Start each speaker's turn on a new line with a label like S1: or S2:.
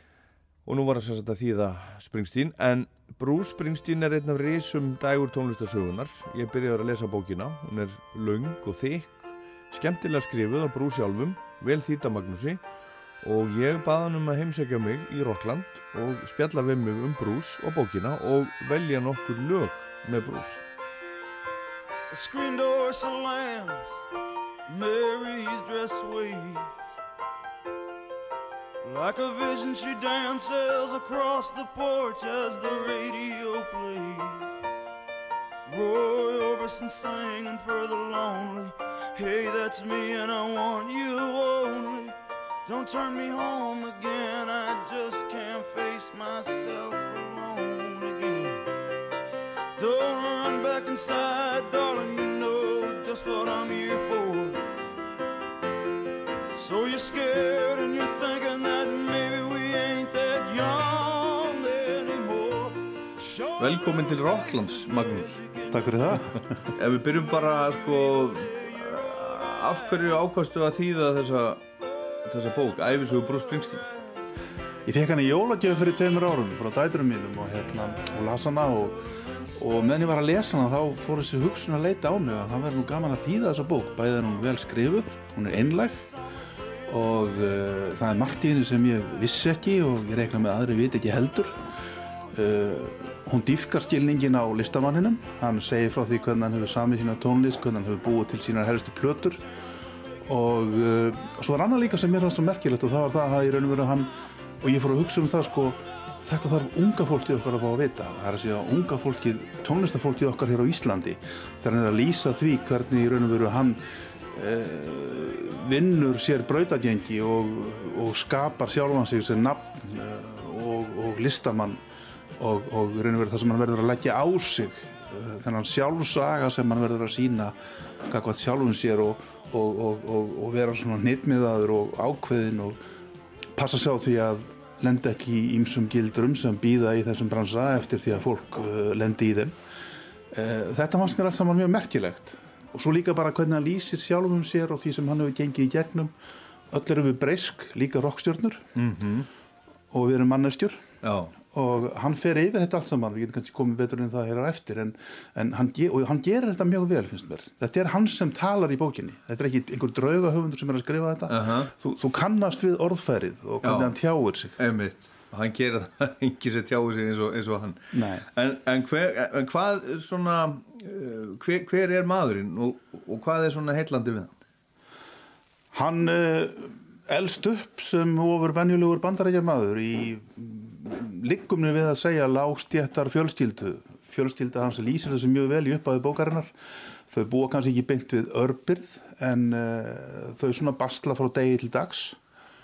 S1: og nú var það sem sagt að þýða Springsteen en Bruce Springsteen er einn af risum dægur tónlistasögunar ég byrjaði að lesa bókina, hún er löng og þykk, skemmtilega skrifuð af Bruce sjálfum, vel þýta Magnúsi. Og ég baði hann um að heimsækja mig í Rockland og spjalla við mig um Bruce og bókina og velja nokkur lög með Bruce.
S2: The screen door slams, Mary's dress waves. Like a vision, she dances across the porch as the radio plays. Roy Orbison singing for the lonely. Hey, that's me, and I want you only. Don't turn me home again, I just can't face myself alone again. Don't run back inside, darling, you know just what I'm here for. So you're scared and you're thinking that maybe we ain't that young anymore.
S1: Velkomin til Rocklands, Magnús
S3: Takk fyrir það.
S1: Ef við byrjum bara sko af hverju ákvastu að þýða þessa, þessa bók, Æfisugur Bruce Springsteen
S3: Ég fekk hann í jólagjöf fyrir tveimur árum frá dæturum mínum og, hérna, og las hana og, og meðan ég var að lesa hana þá fór þessi hugsun að leita á mig að það verður nú gaman að þýða þessa bók. Bæðið er hún vel skrifuð, hún er einlæg og uh, það er margt í henni sem ég vissi ekki og ég reikna með að aðri viti ekki heldur. Uh, hún dýfkar skilningin á listamanninum, hann segir frá því hvernig hann hefur samið sína tónlist, hvernig hann hefur búið til sínar herristu plötur og uh, svo er annað líka sem mér fannst svo merkilegt og það var það að í raun og veru hann og ég fór að hugsa um það sko þetta þarf unga fólkið okkar að fá að vita. Það er að segja unga fólkið, tónlistafólkið okkar hér á Íslandi. Hann er að lýsa því hvernig í raun og veru hann eh, vinnur sér brautagengi og, og skapar sjálfan sig sem nafn eh, og, og listamann og, og raun og veru það sem hann verður að leggja á sig eh, þennan sjálfsaga sem hann verður að sína hvað sjálfum sér og, vera svona nýttmiðaður og ákveðin og passa sig á því að lenda ekki í ýmsum gildrum sem býða í þessum bransa eftir því að fólk uh, lendi í þeim. Uh, þetta fannst mér allt saman mjög merkilegt. Og svo líka bara hvernig hann lýsir sjálfum sér og því sem hann hefur gengið í gegnum. Öll erum við breysk, líka rockstjörnur.
S1: Mm
S3: og við erum mannestjur og hann fer yfir þetta allt saman, við getum kannski komið betur en það hér á eftir en, en hann, og hann gerir þetta mjög vel finnst mér. Þetta er hann sem talar í bókinni, þetta er ekki einhver draugahöfundur sem er að skrifa þetta,
S1: Aha.
S3: þú, þú kannast við orðfærið og hvernig
S1: Já.
S3: hann tjáir sig.
S1: einmitt hann gerir það, ekki sér tjáu sig eins og, eins og hann en, en, hver, en hvað svona uh, hver, hver er maðurinn og, og hvað er svona heillandi við hann?
S3: Hann uh, elst upp sem ofur venjulegur bandarækjar maður í liggumni við að segja lágstjættar fjölskyldu. Fjölskylda hans lýsir þessu mjög vel í uppáðu bókarinnar. Þau búa kannski ekki beint við örbyrð en uh, þau svona bastla frá degi til dags